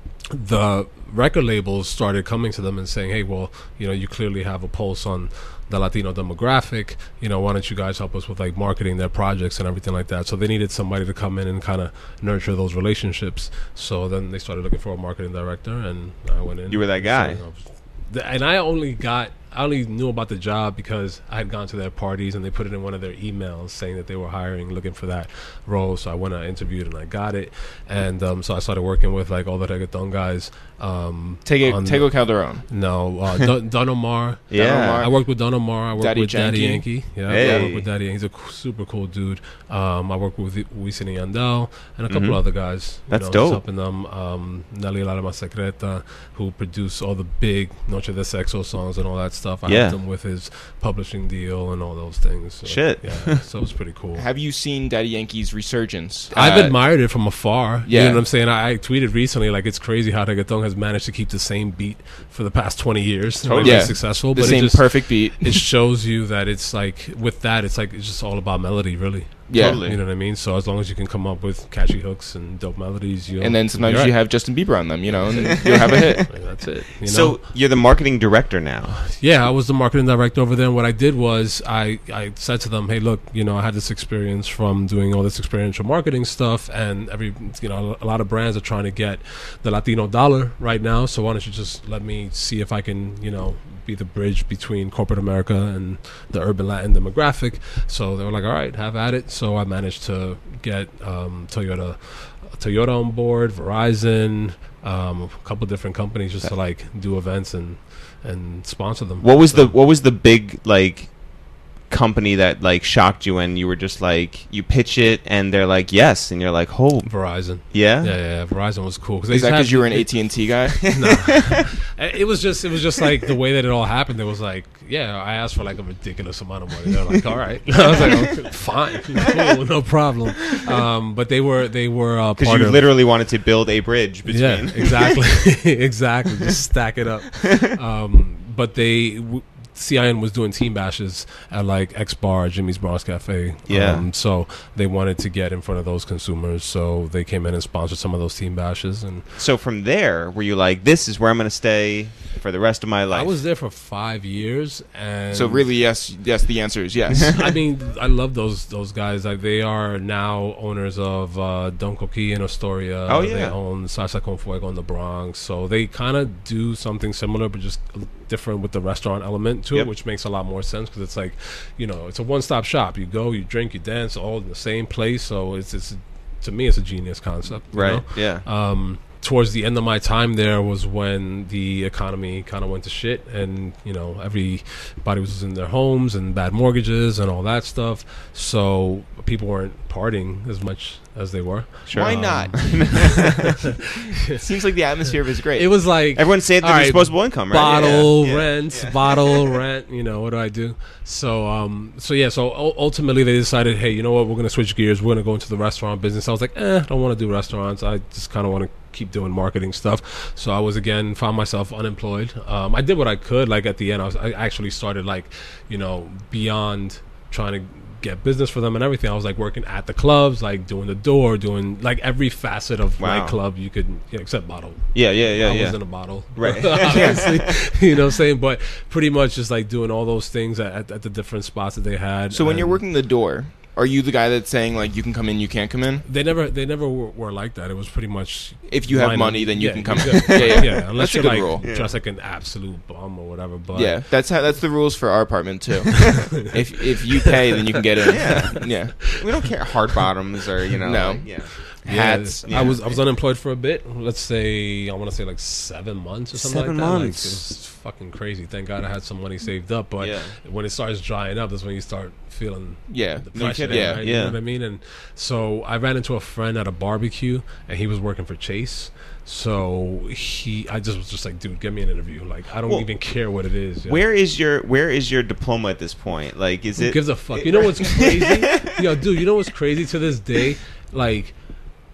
the record labels started coming to them and saying, "Hey, well, you know, you clearly have a pulse on the Latino demographic. You know, why don't you guys help us with like marketing their projects and everything like that?" So they needed somebody to come in and kind of nurture those relationships. So then they started looking for a marketing director, and I went in. You were that guy. So, you know, And I only got. I only knew about the job because I had gone to their parties and they put it in one of their emails saying that they were hiring, looking for that role. So I went, I interviewed, and I got it. And um, so I started working with like all the reggaeton guys. Um, Tego, on- Tego Calderon. no, uh, Don, Don Omar. Yeah. Omar. I worked with Don Omar. I worked Daddy with Daddy Yankee. Yankee. Yeah, I Hey. worked with Daddy. Yankee. He's a c- super cool dude. Um, I worked with Wisin and Yandel and a couple Mm-hmm. other guys. you That's know, just dope. Helping them. Um, Nelly La Lama Secreta, who produced all the big Noche de Sexo songs and all that stuff. I Yeah. helped him with his publishing deal and all those things. So, Shit. Yeah, so it was pretty cool. Have you seen Daddy Yankee's resurgence? I've Uh, admired it from afar. You yeah. know what I'm saying? I, I tweeted recently, like, it's crazy how reggaeton has managed to keep the same beat for the past 20 years. Totally. Yeah. successful, the but same it just, perfect beat. it shows you that it's like, with that, it's like, it's just all about melody, really. Yeah. Totally. You know what I mean? So as long as you can come up with catchy hooks and dope melodies, you'll. And then sometimes you're you right. have Justin Bieber on them, you know, and you'll have a hit. That's it. you know? So you're the marketing director now. Yeah, I was the marketing director over there. And what I did was I, I said to them, hey, look, you know, I had this experience from doing all this experiential marketing stuff, and every, you know, a lot of brands are trying to get the Latino dollar right now. So why don't you just let me see if I can, you know, be the bridge between corporate America and the urban Latin demographic. So they were like, all right, have at it. So I managed to get um, Toyota. Toyota on board, Verizon, um, a couple different companies just to like do events and and sponsor them. What was So- the what was the big like company that like shocked you when you were just like you pitch it and they're like yes and you're like oh Verizon? yeah Yeah, yeah, yeah, Verizon was cool Is they that had- because you were an AT and T guy? It it was just it was just like the way that it all happened. It was like, yeah, I asked for like a ridiculous amount of money. They're like, all right, I was like, okay, fine, cool, no problem. Um, but they were they were uh, because part you of- literally wanted to build a bridge between Yeah, exactly, exactly. Just stack it up. Um, but they, w- CIN was doing team bashes at like X Bar, Jimmy's Bronx Cafe. Yeah. Um, so they wanted to get in front of those consumers, so they came in and sponsored some of those team bashes, and so from there were you like this is where I'm gonna stay for the rest of my life I was there for five years, and so really, yes, yes. The answer is yes. I mean, I love those those guys. Like they are now owners of uh, Don Coqui in Astoria. Oh, they yeah. own Salsa Con Fuego in the Bronx. So they kind of do something similar, but just different with the restaurant element to Yep. it, which makes a lot more sense because it's like, you know, it's a one stop shop. You go, you drink, you dance, all in the same place. So it's it's to me, it's a genius concept. you right know? yeah um, towards the end of my time there was when the economy kind of went to shit and you know everybody was in their homes and bad mortgages and all that stuff so people weren't partying as much as they were sure Why Um, not? Seems like the atmosphere was great. it was like everyone saved their all right, disposable income right bottle Yeah. Yeah. rent bottle rent you know what do i do so um so yeah so u- ultimately they decided hey you know what we're gonna switch gears we're gonna go into the restaurant business i was like eh, i don't want to do restaurants i just kind of want to keep doing marketing stuff so i was again found myself unemployed um i did what i could like at the end i was i actually started like you know beyond trying to get business for them and everything i was like working at the clubs like doing the door doing like every facet of Wow. nightclub you could you know, except bottle yeah yeah yeah I yeah was in a bottle. Right. Obviously. you know what I'm saying? But pretty much just like doing all those things at, at, at the different spots that they had. so when you're and working the door, are you the guy that's saying like you can come in, you can't come in? They never, they never were, were like that. It was pretty much If you have line up. money, then you Yeah, can come good. in. Yeah, yeah. unless That's a you're good like rule. dressed like an absolute bum or whatever. But Yeah, that's how that's the rules for our apartment too. if if you pay, then you can get in. Yeah. yeah. we don't care hard bottoms or you know No. like, yeah hats. I was I was unemployed for a bit. Let's say I want to say like seven months or something Seven like that. Like, months. it's fucking crazy. Thank God I had some money saved up. But Yeah. when it starts drying up, that's when you start feeling Yeah. the No pressure. kidding. Yeah, Yeah, You yeah. know what I mean? And so I ran into a friend at a barbecue, and he was working for Chase. So he, I just was just like, dude, get me an interview. Like I don't Well, even care what it is. you know? Where is your Where is your diploma at this point? Like, is it Who gives a fuck? You know what's crazy? Yo, dude, you know what's crazy to this day? Like,